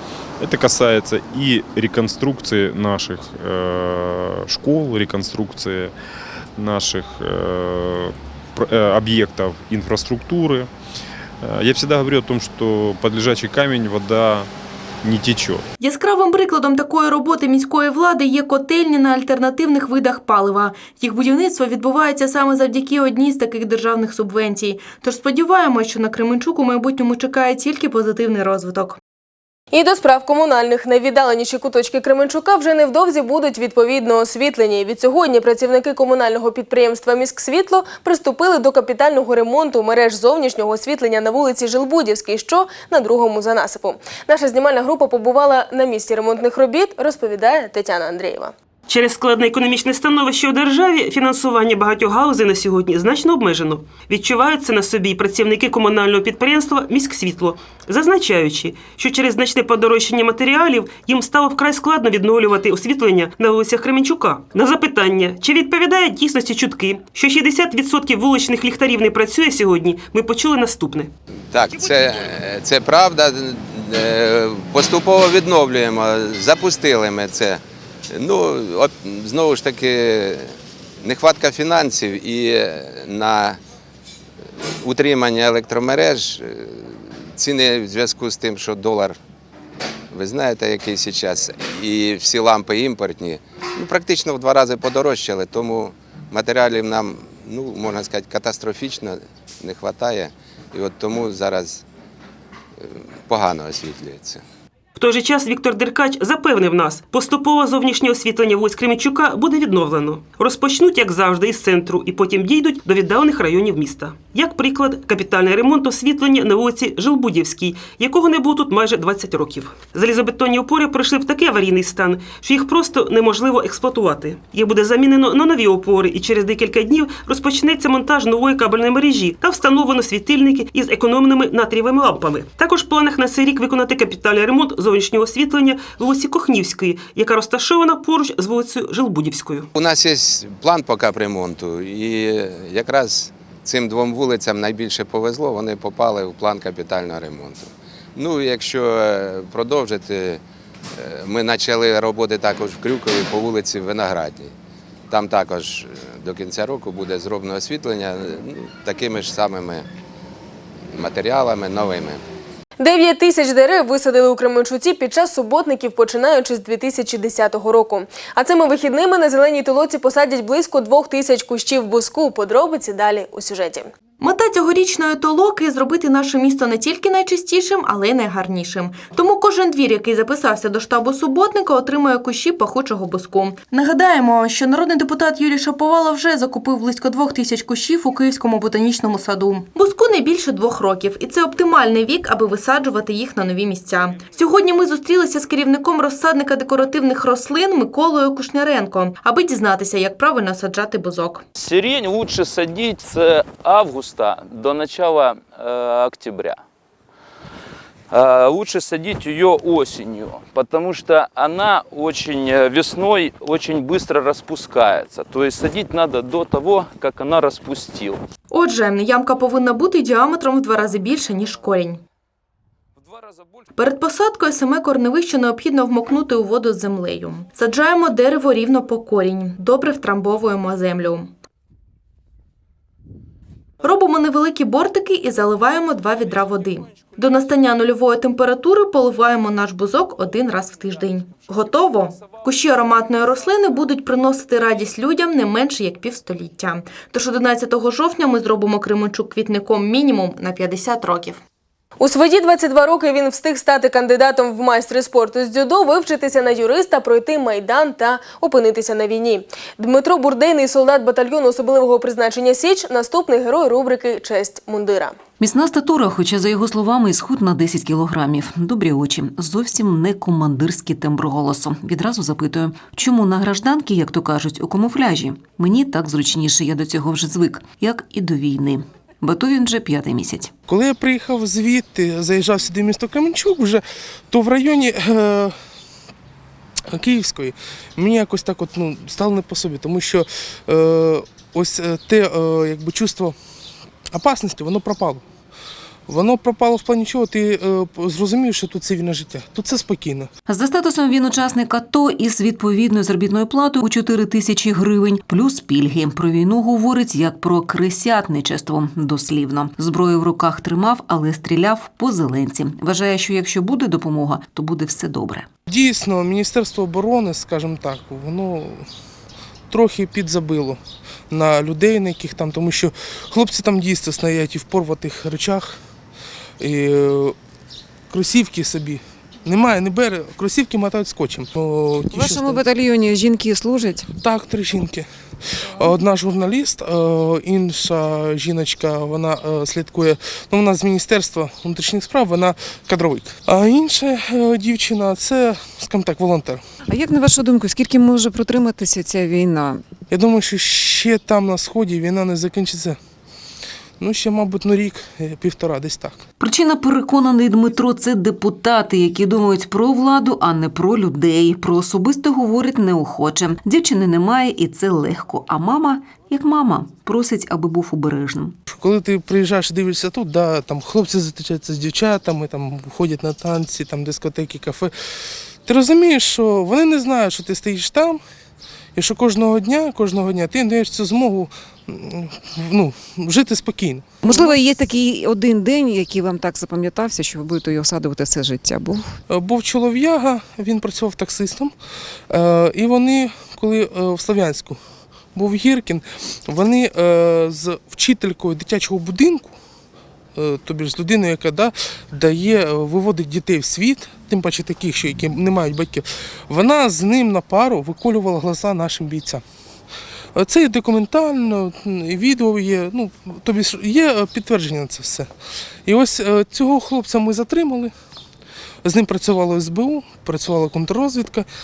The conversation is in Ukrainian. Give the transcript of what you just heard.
Это касается и реконструкции наших э, школ, реконструкции наших э, э, объектов инфраструктуры. Э, Я всегда говорю о том, что под лежачий камень вода не течет. Яскравим прикладом такої роботи міської влади є котельні на альтернативних видах палива. Їх будівництво відбувається саме завдяки одній з таких державних субвенцій. Тож сподіваємось, що на Кременчук у майбутньому чекає тільки позитивний розвиток. І до справ комунальних найвіддаленіші куточки Кременчука вже невдовзі будуть відповідно освітлені. Від сьогодні працівники комунального підприємства «Міськсвітло» приступили до капітального ремонту мереж зовнішнього освітлення на вулиці Жилбудівській, що на другому за насипом. Наша знімальна група побувала на місці ремонтних робіт, розповідає Тетяна Андрієва. Через складне економічне становище у державі фінансування багатьох галузей на сьогодні значно обмежено. Відчувають це на собі працівники комунального підприємства Міськсвітло, зазначаючи, що через значне подорожчання матеріалів їм стало вкрай складно відновлювати освітлення на вулицях Кременчука. На запитання, чи відповідає дійсності чутки, що 60% вуличних ліхтарів не працює сьогодні, ми почули наступне. Так, це, це правда. Е, Поступово відновлюємо. Запустили ми це. Ну, знову ж таки, нехватка фінансів і на утримання електромереж е, ціни в зв'язку з тим, що долар, ви знаєте, який зараз, і всі лампи імпортні, ну, практично в два рази подорожчали, тому матеріалів нам, ну, можна сказати, катастрофічно не вистачає. І от тому зараз е, погано освітлюється. В той же час Віктор Деркач запевнив нас, поступово зовнішнє освітлення вулиць Кременчука буде відновлено. Розпочнуть, як завжди, із центру і потім дійдуть до віддалених районів міста. Як приклад, капітальний ремонт освітлення на вулиці Жилбудівській, якого не було тут майже 20 років. Залізобетонні опори прийшли в такий аварійний стан, що їх просто неможливо експлуатувати. Їх буде замінено на нові опори, і через декілька днів розпочнеться монтаж нової кабельної мережі та встановлено світильники із економними натрієвими лампами. Також в планах на цей рік виконати капітальний ремонт зовнішнього освітлення вулиці Кохнівської, яка розташована поруч з вулицею Жилбудівською. У нас є план по капремонту, і якраз цим двом вулицям найбільше повезло, вони попали в план капітального ремонту. Ну, якщо е, продовжити, е, ми почали роботи також в Крюкові по вулиці Виноградній. Там також е, до кінця року буде зроблено освітлення ну, такими ж самими матеріалами новими. 9 тисяч дерев висадили у Кременчуці під час суботників, починаючи з 2010 року. А цими вихідними на зеленій толоці посадять близько 2 тисяч кущів буску. Подробиці далі у сюжеті. Мета цьогорічної толоки зробити наше місто не тільки найчистішим, але й найгарнішим. Тому кожен двір, який записався до штабу суботника, отримує кущі пахучого буску. Нагадаємо, що народний депутат Юрій Шаповалов вже закупив близько двох тисяч кущів у Київському ботанічному саду. Буску не більше двох років, і це оптимальний вік, аби висаджувати їх на нові місця. Сьогодні ми зустрілися з керівником розсадника декоративних рослин Миколою Кушняренко, аби дізнатися, як правильно саджати бузок. Сирень лучше садить с куста до начала э, октября. Э, лучше садить ее осенью, потому что она очень э, весной очень быстро распускается. То есть садить надо до того, как она распустила. Отже, ямка повинна бути діаметром в два рази більше, ніж корінь. Перед посадкою саме корневище необхідно вмокнути у воду з землею. Саджаємо дерево рівно по корінь. Добре втрамбовуємо землю. Робимо невеликі бортики і заливаємо два відра води. До настання нульової температури поливаємо наш бузок один раз в тиждень. Готово! Кущі ароматної рослини будуть приносити радість людям не менше як півстоліття. Тож 11 жовтня ми зробимо Кременчук квітником мінімум на 50 років. У свої 22 роки він встиг стати кандидатом в майстри спорту з дзюдо, вивчитися на юриста, пройти майдан та опинитися на війні. Дмитро Бурдейний, солдат батальйону особливого призначення Січ, наступний герой рубрики Честь мундира. Міцна статура, хоча за його словами, схуд на 10 кілограмів. Добрі очі, зовсім не командирський тембр голосу. Відразу запитую, чому на гражданки, як то кажуть, у камуфляжі? Мені так зручніше, я до цього вже звик, як і до війни. Бо він вже п'ятий місяць. Коли я приїхав звідти, заїжджав сюди в місто Кременчук, вже, то в районі е, Київської мені якось так от, ну, стало не по собі, тому що е, ось е, те е, якби, чувство опасності, воно пропало. Воно пропало в плані чого, ти е, зрозумів, що тут цивільне життя. Тут це спокійно. За статусом він учасник АТО із відповідною заробітною платою у 4 тисячі гривень, плюс пільги. Про війну говорить як про крисятничество, дослівно. Зброю в руках тримав, але стріляв по зеленці. Вважає, що якщо буде допомога, то буде все добре. Дійсно, Міністерство оборони, скажімо так, воно трохи підзабило на людей, на яких там, тому що хлопці там дійсно стоять і в порватих речах, і е, кросівки собі Немає, не бере, кросівки мотають скотчем. О, ті, У вашому батальйоні жінки служать? Так, три жінки. Одна журналіст, е, інша жіночка, вона е, слідкує. Ну, вона з Міністерства внутрішніх справ, вона кадровик. А інша дівчина це, скажімо так, волонтер. А як на вашу думку, скільки може протриматися ця війна? Я думаю, що ще там на сході війна не закінчиться. Ну, ще, мабуть, ну рік, е, півтора, десь так. Причина переконаний Дмитро це депутати, які думають про владу, а не про людей. Про особисте говорить неохоче. Дівчини немає, і це легко. А мама, як мама, просить, аби був обережним. Коли ти приїжджаєш і дивишся тут, да, там хлопці зустрічаються з дівчатами, там ходять на танці, там дискотеки, кафе. Ти розумієш, що вони не знають, що ти стоїш там, і що кожного дня, кожного дня ти даєш цю змогу ну, жити спокійно. Можливо, є такий один день, який вам так запам'ятався, що ви будете його садувати все життя. Був? Е, Був чолов'яга, він працював таксистом. Е, І вони, коли е, в Слов'янську був Гіркін, вони з вчителькою дитячого будинку, тобі ж з людиною, яка да, дає, виводить дітей в світ, тим паче таких, що які не мають батьків, вона з ним на пару виколювала глаза нашим бійцям. Е, Це і документально, і відео є, ну, тобі є е, підтвердження на це все. І ось е, цього хлопця ми затримали. З ним працювало СБУ, працювала контррозвідка.